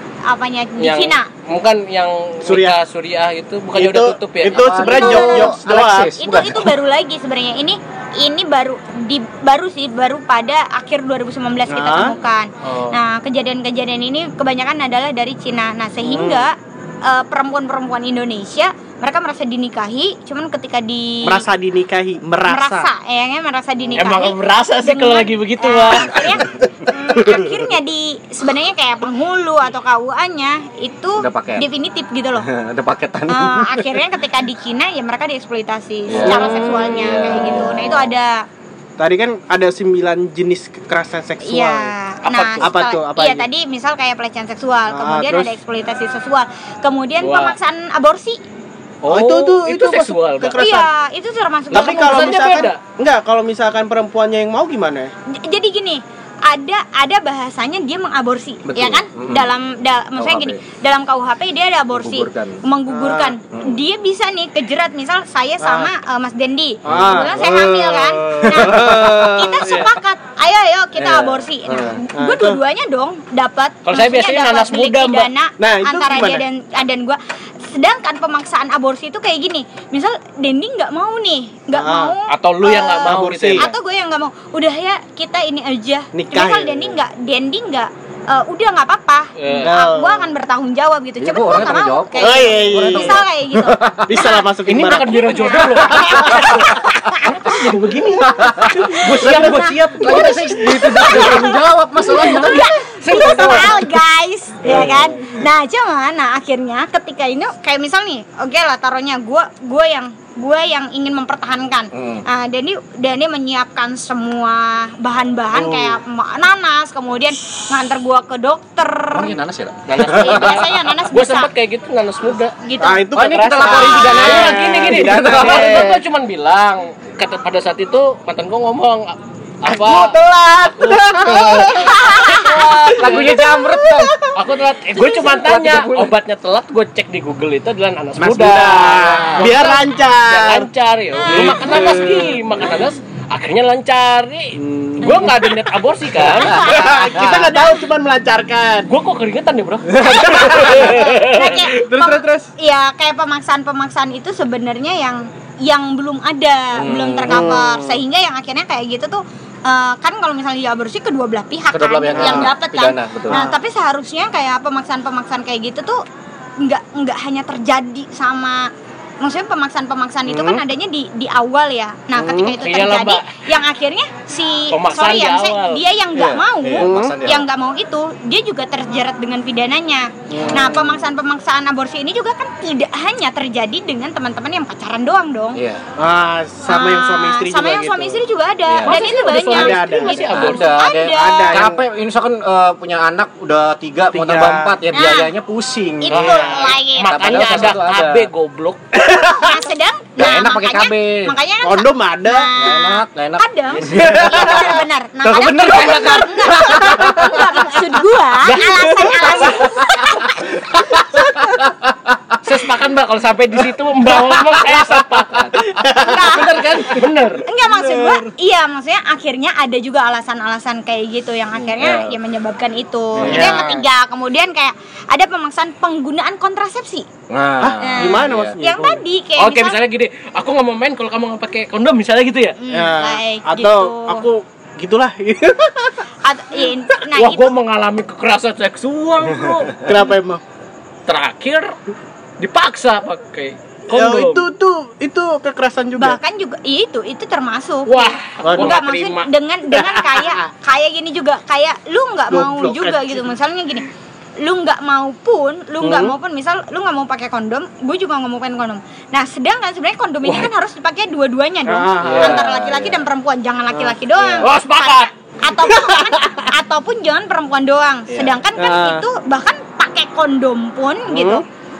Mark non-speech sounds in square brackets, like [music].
apanya di Cina Bukan yang Suriah. Suriah Suriah itu bukannya itu, udah tutup ya? Itu Apa? sebenarnya Itu- jokes-jokes doang. Alexis. itu Bukan. itu baru lagi sebenarnya ini ini baru di baru sih baru pada akhir 2019 kita Nah. temukan Oh. nah kejadian-kejadian ini kebanyakan adalah dari Cina nah sehingga Hmm. eh, perempuan-perempuan Indonesia mereka merasa dinikahi cuman ketika di Merasa dinikahi, merasa. merasa ya kan? merasa dinikahi Emang merasa sih kalau dengan- lagi begitu, Eh, Mbak. akhirnya, mm, akhirnya di sebenarnya kayak penghulu atau KUA-nya itu Udah pakai. definitif gitu loh Ada paketan. [laughs] Eh, akhirnya ketika di Cina ya mereka dieksploitasi Iya. secara seksualnya kayak gitu. Nah itu ada Tadi kan ada 9 jenis kekerasan seksual. ya. Apa nah Apa tuh? setelah- tuh? Apa iya aja? tadi misal kayak pelecehan seksual, Ah, kemudian terus? ada eksploitasi seksual, kemudian Wah. pemaksaan aborsi. Oh, itu itu itu, masuk seksual, Mbak. kekerasan. Iya itu termasuk. Tapi dalam kalau Kekerasannya misalkan beda. enggak, kalau misalkan perempuannya yang mau gimana ya? J- jadi gini ada ada bahasanya dia mengaborsi ya kan dalam da- maksudnya Oh, gini dalam KUHP dia ada aborsi Menggugurkan. menggugurkan Ah, dia bisa nih kejerat misal saya sama eh, Mas Ah. Dendi Iya. kebetulan saya hamil kan [laughs] nah kita sepakat ayo ayo kita aborsi Ah. nah gue dua-duanya dong dapat Kalau saya maksudnya biasanya dapat nanas delik muda, Mbak. pidana Nah, itu antara dia gimana? dan ah, dan gue sedangkan pemaksaan aborsi itu kayak gini misal Dendi nggak mau nih nggak Ah. mau Atau lu yang nggak eh, mau gitu ya? Mbak? atau gue yang nggak mau udah ya kita ini aja Nikah Tapi kalau ya. Dendi nggak Dendi nggak eh, udah nggak apa-apa Eh. Ah, gue akan bertanggung jawab gitu Iya, cuman gue gua orangnya nggak mau tanggung kayak jawab. Oh, iya, iya, iya. misal kayak gitu Bisa lah masukin Ini barang. bukan biro jodoh loh. Gue siap, gue siap. Lagi sih itu tanggung jawab masalahnya. itu soal [laughs] guys ya kan nah cuman nah akhirnya ketika ini kayak misal nih oke lah taruhnya gue gue yang gue yang ingin mempertahankan Ah, Dendi Dendi menyiapkan semua bahan-bahan kayak ma- nanas kemudian nganter gue ke dokter Emangnya nanas ya? Kak? Iya, biasanya nanas Gue bisa. sempet kayak gitu nanas muda. gitu Ah, itu Oh, ini kita kekerasan. laporin pidananya Ah, Iya, gini gini. pidana. Gue cuman bilang kata pada saat itu mantan gue ngomong apa? Aku [laughs] telat. Lagunya jamret dong. Aku telat. Eh, gue cuma tanya obatnya telat. Gue cek di Google itu adalah nanas Mas muda. Buda. Biar Biar lancar. lancar ya. Lu makan nanas gih, makan nanas. Akhirnya lancar nih. Gue nggak ada niat aborsi kan. Kita nggak tahu cuman melancarkan. Gue kok keringetan nih bro. Nah, kayak Terus pem- terus terus. ya kayak pemaksaan-pemaksaan itu sebenarnya yang yang belum ada, belum tercover sehingga yang akhirnya kayak gitu tuh eh, kan kalau misalnya aborsi kedua belah pihak kan Kedua belah pihak, yang ah, dapat kan. pidana, betul. Nah, tapi seharusnya kayak pemaksaan-pemaksaan kayak gitu tuh nggak nggak hanya terjadi sama maksudnya pemaksaan-pemaksaan itu kan adanya di di awal ya. Nah, ketika itu Iya, terjadi, Mbak. yang akhirnya si Pemaksaan di sorry ya, maksudnya awal. dia yang nggak Iya, mau, iya, pemaksaan di yang nggak mau itu, dia juga terjerat dengan pidananya. Nah, pemaksaan-pemaksaan aborsi ini juga kan tidak hanya terjadi dengan teman-teman yang pacaran doang dong. Iya. Ah, sama yang suami istri sama juga yang gitu. suami istri juga ada Iya. dan itu banyak suami istri Gitu. masih aborsi? Ada, ada, Ada. Capek, ini misalkan eh, punya anak udah tiga, mau Tiga. tambah empat ya Nah, biayanya pusing. itu Iya. lain Makanya Padahal ada satu ada. KB goblok. nah sedang Nggak nah enak pakai makanya KB. makanya kan Kondom ada. Nggak enak, nggak enak. kadang iya benar-benar nah Tuh, kadang bener kan? enggak maksud gua alasan-alasan Saya sepakat mbak kalau sampai di situ mbak ngomong "Eh, saya [laughs] sepakat. Bener kan? Bener. enggak maksud gua iya maksudnya akhirnya ada juga alasan-alasan kayak gitu yang akhirnya ya menyebabkan itu itu yang ketiga kemudian kayak ada pemaksaan penggunaan kontrasepsi Nah, Gimana iya. maksudnya? yang tadi kayak Oke misalnya gini, aku nggak mau main kalau kamu nggak pakai kondom misalnya gitu ya. Hmm, Ya, baik, atau gitu. aku gitulah. [laughs] Atau- iya, nah Wah, itu gue mengalami kekerasan seksual bro. Kenapa emang? Terakhir dipaksa pakai Ya, kondom. itu tuh itu kekerasan juga. bahkan juga iya itu itu termasuk Wah, Waduh. gue Enggak nggak maksud terima. dengan dengan kayak kayak gini juga kayak lu nggak mau Goblok, juga gitu misalnya gini lu nggak mau pun lu nggak mau pun misal lu nggak mau pakai kondom gue juga nggak mau pakai kondom nah sedangkan sebenarnya kondom ini kan harus dipakai dua-duanya dong Ah, iya, antara laki-laki iya. dan perempuan jangan laki-laki doang Wah, sepakat. ataupun [laughs] jangan, ataupun jangan perempuan doang sedangkan kan Ah. Hmm? itu bahkan pakai kondom pun gitu